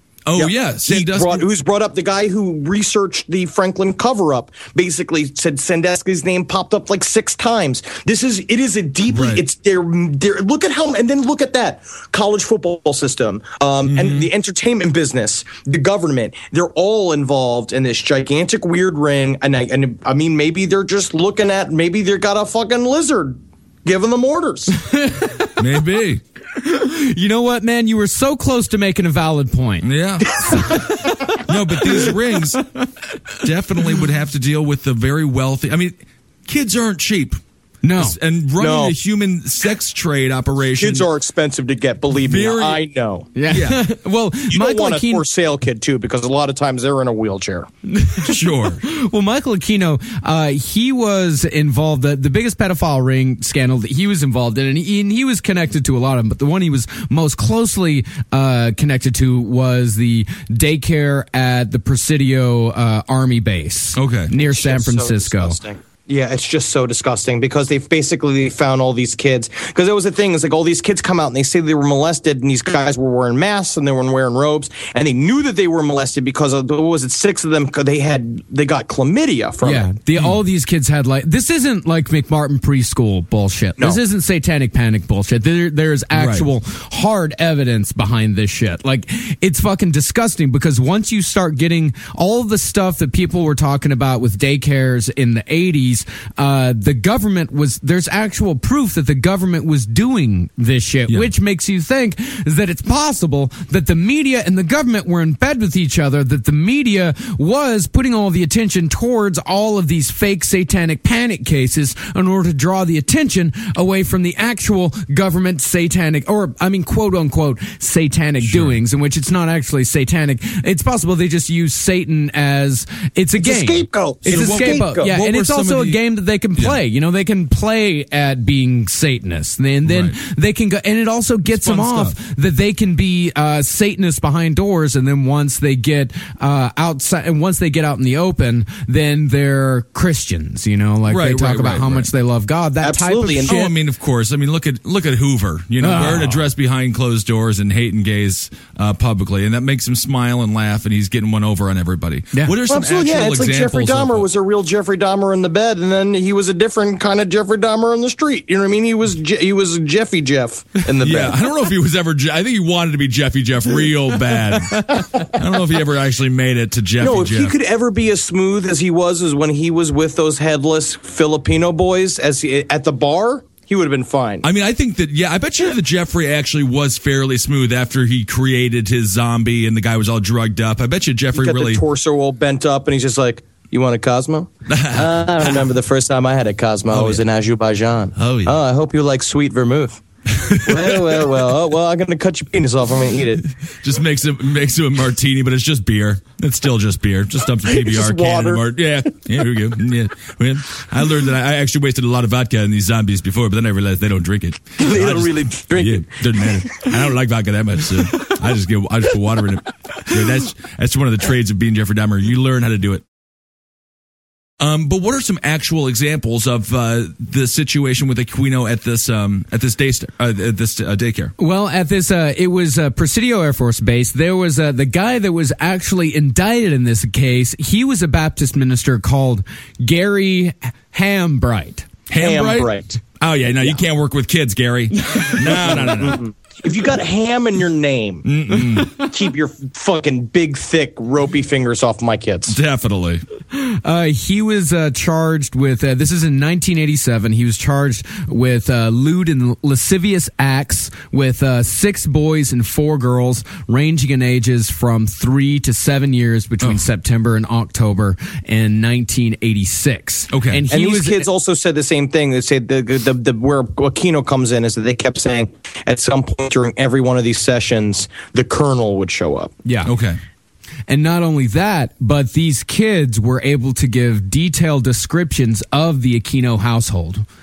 Oh Yep. He Sandusky. brought, who's brought up the guy who researched the Franklin cover up basically said Sandusky's name popped up like six times. This is it is a deeply Right. it's there there look at how and then look at that college football system um, Mm-hmm. and the entertainment business, the government, they're all involved in this gigantic weird ring and I and I mean maybe they're just looking at maybe they've got a fucking lizard giving them orders. maybe, You know what, man? You were so close to making a valid point. yeah. no, but these rings definitely would have to deal with the very wealthy. I mean, kids aren't cheap. No. And running No. a human sex trade operation. Kids are expensive to get. Believe Very- me, I know. Yeah. Yeah. well, You Michael don't want a for sale kid too, because a lot of times they're in a wheelchair. sure. well, Michael Aquino, uh, he was involved the, the biggest pedophile ring scandal that he was involved in, and he, and he was connected to a lot of them. But the one he was most closely uh, connected to was the daycare at the Presidio uh, Army Base, Okay. near San It's so Francisco. disgusting. Yeah, it's just so disgusting because they've basically found all these kids. Because that was the thing is like all these kids come out and they say they were molested, and these guys were wearing masks and they were wearing robes, and they knew that they were molested because of what was it? Six of them they had they got chlamydia from Yeah, it. the all these kids had like this isn't like McMartin preschool bullshit. No. This isn't satanic panic bullshit. There there's actual hard evidence behind this shit. Like it's fucking disgusting because once you start getting all the stuff that people were talking about with daycares in the 80s, uh, the government was there's actual proof that the government was doing this shit, Yeah. which makes you think that it's possible that the media and the government were in bed with each other, that the media was putting all the attention towards all of these fake satanic panic cases in order to draw the attention away from the actual government satanic, or I mean, quote unquote, satanic doings, in which it's not actually satanic. It's possible they just use Satan as it's a It's a scapegoat. It's So a scapegoat. Yeah, what and it's also of a game that they can play. You know, they can play at being Satanists, and then Right. they can go. And it also gets them off stuff. that they can be uh, Satanists behind doors, and then once they get uh, outside, and once they get out in the open, then they're Christians. You know, like they talk right, about right, how right. much they love God. That Absolutely, type and- of shit. Oh, I mean, of course. I mean, look at look at Hoover. You know, Oh. wearing a dress behind closed doors and hating gays uh, publicly, and that makes him smile and laugh, and he's getting one over on everybody. Yeah. What are some Absolutely, actual yeah. It's like Jeffrey examples? Dahmer of, was a real Jeffrey Dahmer in the bed, and then he was a different kind of Jeffrey Dahmer on the street. You know what I mean? He was Je- he was Jeffy Jeff in the Yeah, bed. I don't know if he was ever. Je- I think he wanted to be Jeffy Jeff real bad. I don't know if he ever actually made it to Jeffy No, if Jeff. he could ever be as smooth as he was, as when he was with those headless Filipino boys as he, at the bar, he would have been fine. I mean, I think that yeah, I bet you that Jeffrey actually was fairly smooth after he created his zombie and the guy was all drugged up. I bet you Jeffrey got really. the torso all bent up, and he's just like, "You want a Cosmo?" uh, I remember the first time I had a Cosmo. I was in Azerbaijan. Oh, yeah. Oh, I hope you like sweet vermouth. well, well, well. Oh, well, I'm gonna cut your penis off. I'm gonna eat it. just makes it makes it a martini, but it's just beer. It's still just beer. Just dumps a PBR just can. Mart- Yeah, yeah, here we go. Yeah. Well, I learned that I actually wasted a lot of vodka in these zombies before, but then I realized they don't drink it. They don't really drink yeah, it. Doesn't matter. I don't like vodka that much, so I just get I just put water in it. So that's that's one of the trades of being Jeffrey Dahmer. You learn how to do it. Um, but what are some actual examples of uh, the situation with Aquino at this um, at this day st- uh, at this uh, daycare? Well, at this, uh, it was uh, Presidio Air Force Base. There was uh, the guy that was actually indicted in this case. He was a Baptist minister called Gary Hambright. Hambright? Hambright. Oh yeah, no, you can't work with kids, Gary. No, no, no, no. If you got ham in your name, keep your fucking big, thick, ropey fingers off my kids. Definitely. Uh, he was uh, charged with uh, this is in 1987. He was charged with uh, lewd and lascivious acts with uh, six boys and four girls, ranging in ages from three to seven years between September and October in 1986. Okay. and And these was kids also said the same thing. They said the, the, the where Aquino comes in is that they kept saying at some point during every one of these sessions, the colonel would show up. yeah Okay. And not only that, but these kids were able to give detailed descriptions of the Aquino household.